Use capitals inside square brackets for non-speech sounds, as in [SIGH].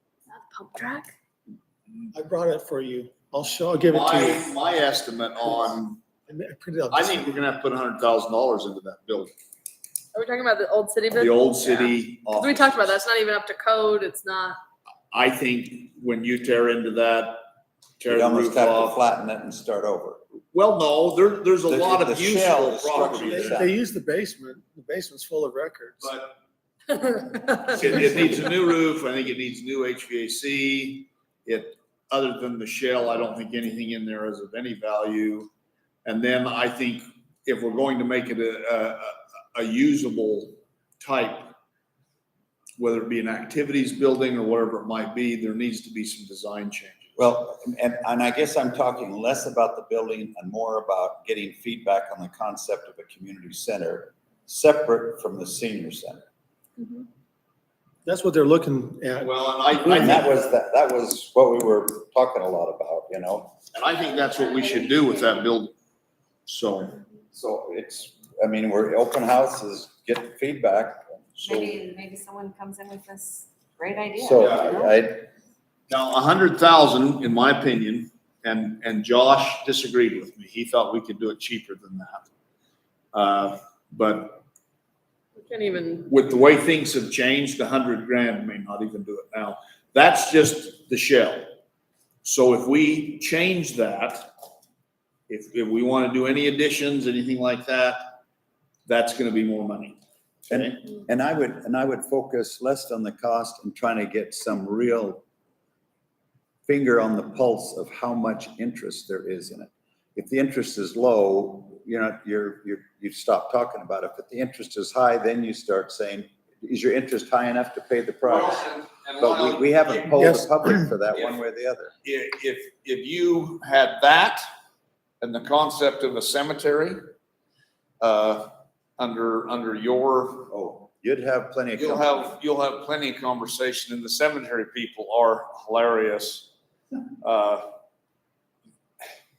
Pump track? I brought it for you. I'll show, I'll give it to you. my, my estimate on, I mean, I printed out I this- think we're gonna have to put a hundred thousand dollars into that building, Are we talking about the old city? the old city. Yeah. We talked about that. offices. It's not even up to code. It's not. [LAUGHS] I think when you tear into that, tear You'd the almost roof have to off. flatten it and start over. Well, no, there, there's a The- lot the of shell, useful the structure property They, is there, that. they use the basement. The basement's full of records. but It It, it needs a new roof, I think it needs new HVAC. It, other than the shell, I don't think anything in there is of any value. And then I think if we're going to make it a, a, a usable type, whether it be an activities building or whatever it might be, there needs to be some design changes. Well, and, and I guess I'm talking less about the building and more about getting feedback on the concept of a community center separate from the senior center. That's what they're looking at. Well, and I, I And that think, was, that, that was what we were talking a lot about, you know? and I think that's what we should do with that building. So, So it's, I mean, we're, open houses, get feedback. So, Maybe, maybe someone comes in with this great idea. [LAUGHS] so you know? I, now a hundred thousand, in my opinion, and, and Josh disagreed with me. He thought we could do it cheaper than that. Uh, But We Can't even, with the way things have changed, a hundred grand may not even do it now. That's just the shell. So if we change that, if, if we want to do any additions, anything like that, that's going to be more money. and, and I would, and I would focus less on the cost and trying to get some real finger on the pulse of how much interest there is in it. If the interest is low, you know, you're, you're, you stop talking about it, but the interest is high, then you start saying, is your interest high enough to pay the price? But we, we haven't polled the Yes. public for that one way or the other. i- if, if you had that and the concept of a cemetery, uh, under, under your, Oh, you'd have plenty of. you'll company. have, you'll have plenty of conversation and the cemetery people are [LAUGHS] hilarious. Uh,